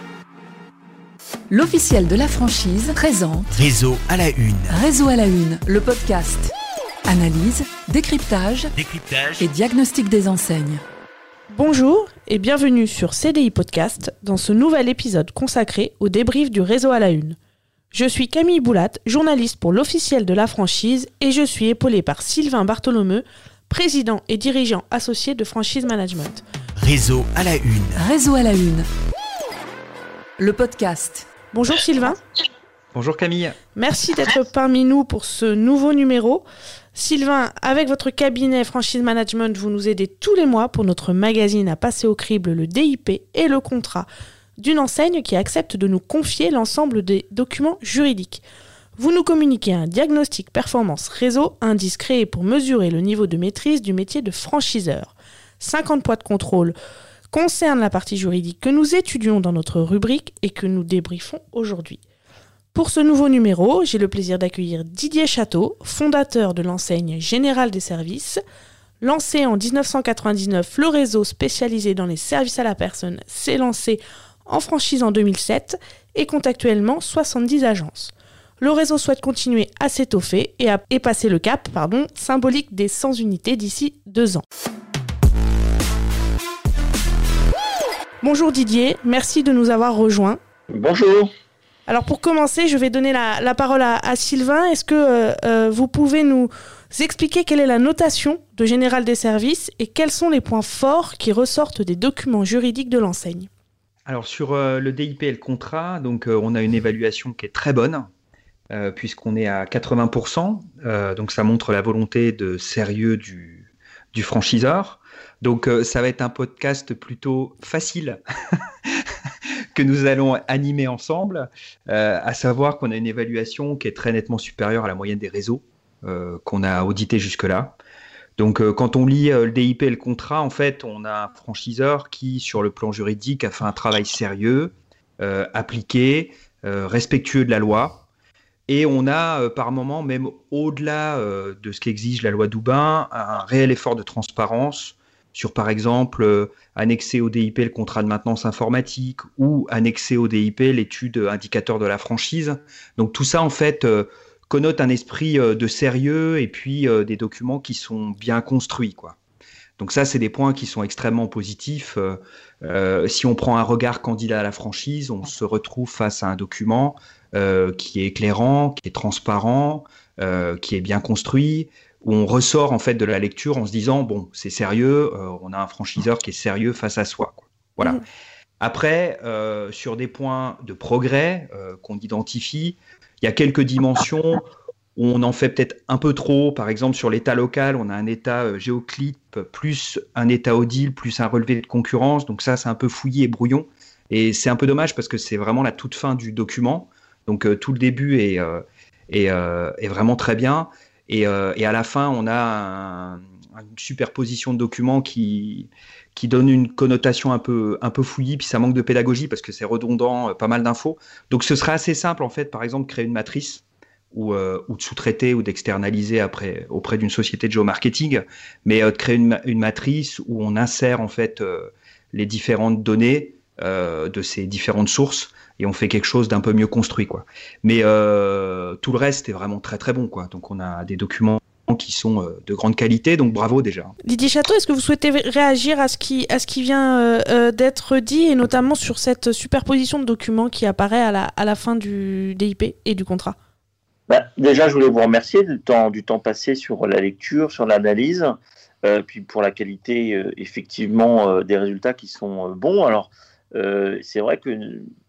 L'officiel de la franchise présente Réseau à la une. Réseau à la une, le podcast. Analyse, décryptage Décryptage. et diagnostic des enseignes. Bonjour et bienvenue sur CDI Podcast dans ce nouvel épisode consacré au débrief du réseau à la une. Je suis Camille Boulat, journaliste pour l'officiel de la franchise et je suis épaulée par Sylvain Bartholomeu, président et dirigeant associé de Franchise Management. Réseau à la une. Réseau à la une. Le podcast. Bonjour Sylvain, Bonjour Camille. merci d'être parmi nous pour ce nouveau numéro. Sylvain, avec votre cabinet Franchise Management, vous nous aidez tous les mois pour notre magazine à passer au crible le DIP et le contrat d'une enseigne qui accepte de nous confier l'ensemble des documents juridiques. Vous nous communiquez un diagnostic performance réseau indiscret pour mesurer le niveau de maîtrise du métier de franchiseur. 50 poids de contrôle concernent la partie juridique que nous étudions dans notre rubrique et que nous débriefons aujourd'hui. Pour ce nouveau numéro, j'ai le plaisir d'accueillir Didier Château, fondateur de l'enseigne Générale des Services. Lancé en 1999, le réseau spécialisé dans les services à la personne s'est lancé en franchise en 2007 et compte actuellement 70 agences. Le réseau souhaite continuer à s'étoffer et, à, et passer le cap pardon, symbolique des 100 unités d'ici deux ans. Bonjour Didier, merci de nous avoir rejoints. Bonjour. Alors pour commencer, je vais donner la, la parole à, à Sylvain. Est-ce que euh, euh, vous pouvez nous expliquer quelle est la notation de Général des Services et quels sont les points forts qui ressortent des documents juridiques de l'enseigne? Alors sur euh, le DIP et le contrat, donc euh, on a une évaluation qui est très bonne euh, puisqu'on est à 80%. euh, donc ça montre la volonté de sérieux du, franchiseur. Donc ça va être un podcast plutôt facile que nous allons animer ensemble, à savoir qu'on a une évaluation qui est très nettement supérieure à la moyenne des réseaux qu'on a audité jusque-là. Donc, euh, quand on lit euh, le DIP et le contrat, en fait, on a un franchiseur qui, sur le plan juridique, a fait un travail sérieux, euh, appliqué, respectueux de la loi. Et on a, par moment, même au-delà de ce qu'exige la loi Doubin, un réel effort de transparence sur, par exemple, annexer au DIP le contrat de maintenance informatique ou annexer au DIP l'étude indicateur de la franchise. Donc, tout ça, en fait, connote un esprit euh, de sérieux et puis euh, des documents qui sont bien construits, quoi. Donc ça, c'est des points qui sont extrêmement positifs. Euh, si on prend un regard candidat à la franchise, on se retrouve face à un document qui est éclairant, qui est transparent, qui est bien construit, où on ressort en fait de la lecture en se disant bon, c'est sérieux, on a un franchiseur qui est sérieux face à soi. Voilà. Mhm. Après, euh, sur des points de progrès euh, qu'on identifie, il y a quelques dimensions où on en fait peut-être un peu trop. Par exemple, sur l'état local, on a un état euh, géoclip plus un état odile plus un relevé de concurrence. Donc ça, c'est un peu fouillé et brouillon. Et c'est un peu dommage parce que c'est vraiment la toute fin du document. Donc euh, tout le début est, euh, est, euh, est vraiment très bien. Et, et à la fin, on a un- une superposition de documents qui, qui donne une connotation un peu, un peu fouillie, puis ça manque de pédagogie parce que c'est redondant, euh, pas mal d'infos. Donc ce serait assez simple, en fait, par exemple, créer une matrice ou, euh, de sous-traiter ou d'externaliser auprès d'une société de géomarketing, mais euh, de créer une, ma- une matrice où on insère en fait les différentes données de ces différentes sources et on fait quelque chose d'un peu mieux construit quoi. Mais tout le reste est vraiment très très bon quoi. Donc on a des documents qui sont euh, de grande qualité, donc bravo déjà. Didier Château, est-ce que vous souhaitez réagir à ce qui, à ce qui vient euh, euh, d'être dit et notamment sur cette superposition de documents qui apparaît à la, à la fin du DIP et du contrat? Bah, déjà, je voulais vous remercier du temps, du temps passé sur la lecture, sur l'analyse, euh, puis pour la qualité, euh, effectivement, euh, des résultats qui sont euh, bons. Alors, euh, c'est vrai que